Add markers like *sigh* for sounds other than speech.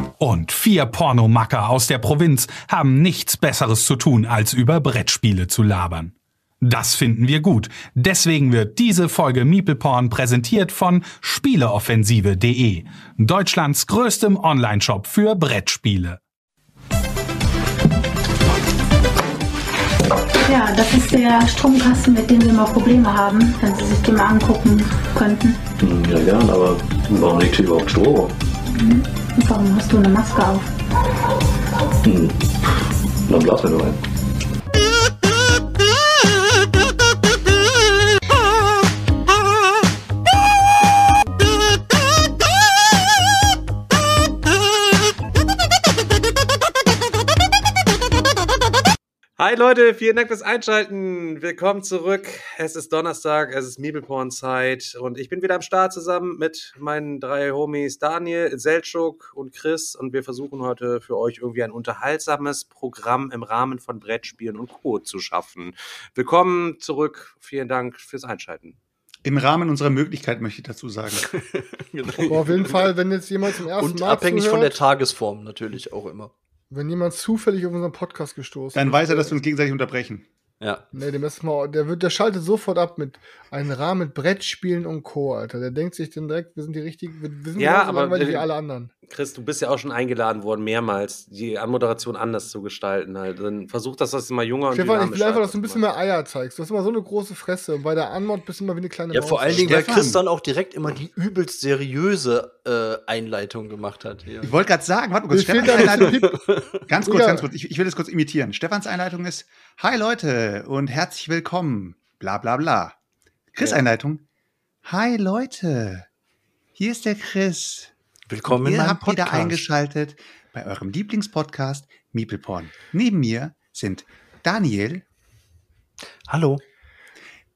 Und vier Pornomacker aus der Provinz haben nichts Besseres zu tun, als über Brettspiele zu labern. Das finden wir gut. Deswegen wird diese Folge Miepelporn präsentiert von Spieleoffensive.de, Deutschlands größtem Onlineshop für Brettspiele. Ja, das ist der Stromkasten, mit dem wir mal Probleme haben, wenn Sie sich den mal angucken könnten. Hm, Ja, gern, aber warum liegt hier überhaupt Strom? Und warum hast du eine Maske auf? Hm. Dann blasen wir nur ein. Hi Leute, vielen Dank fürs Einschalten. Willkommen zurück. Es ist Donnerstag, es ist Meeple-Porn-Zeit und ich bin wieder am Start zusammen mit meinen drei Homies Daniel, Seltschuk und Chris und wir versuchen heute für euch irgendwie ein unterhaltsames Programm im Rahmen von Brettspielen und Co. zu schaffen. Willkommen zurück. Vielen Dank fürs Einschalten. Im Rahmen unserer Möglichkeit möchte ich dazu sagen. Aber *laughs* auf jeden Fall, wenn jetzt jemand zum ersten Und Mal abhängig zuhört, von der Tagesform natürlich auch immer. Wenn jemand zufällig auf unseren Podcast gestoßen Dann ist, weiß er, dass wir uns gegenseitig unterbrechen. Ja. Nee, dem ersten Mal, der wird, der schaltet sofort ab mit einem Rahmen mit Brettspielen und Co., Alter. Der denkt sich dann direkt, wir sind die richtigen, wir, wir sind Ja, aber- langweilig wie alle anderen. Chris, du bist ja auch schon eingeladen worden, mehrmals die Anmoderation anders zu gestalten. Halt. Dann versuch das, dass du mal junger und Stefan, ich will einfach, dass du ein bisschen mehr Eier zeigst. Du hast immer so eine große Fresse und bei der Anmod bist du immer wie eine kleine Ja, Maus. vor allen Dingen, weil Stefan. Chris dann auch direkt immer die übelst seriöse äh, Einleitung gemacht hat. Hier. Ich wollte gerade sagen, warte mal kurz, Stefans Einleitung. *laughs* Ganz kurz, Digga. ganz kurz. Ich, ich will das kurz imitieren. Stefans Einleitung ist: Hi Leute und herzlich willkommen. Bla bla bla. Chris Ja. Einleitung: Hi Leute. Hier ist der Chris. Willkommen in Ihr meinem habt wieder Podcast. eingeschaltet bei eurem Lieblingspodcast Miepelporn. Neben mir sind Daniel, Hallo.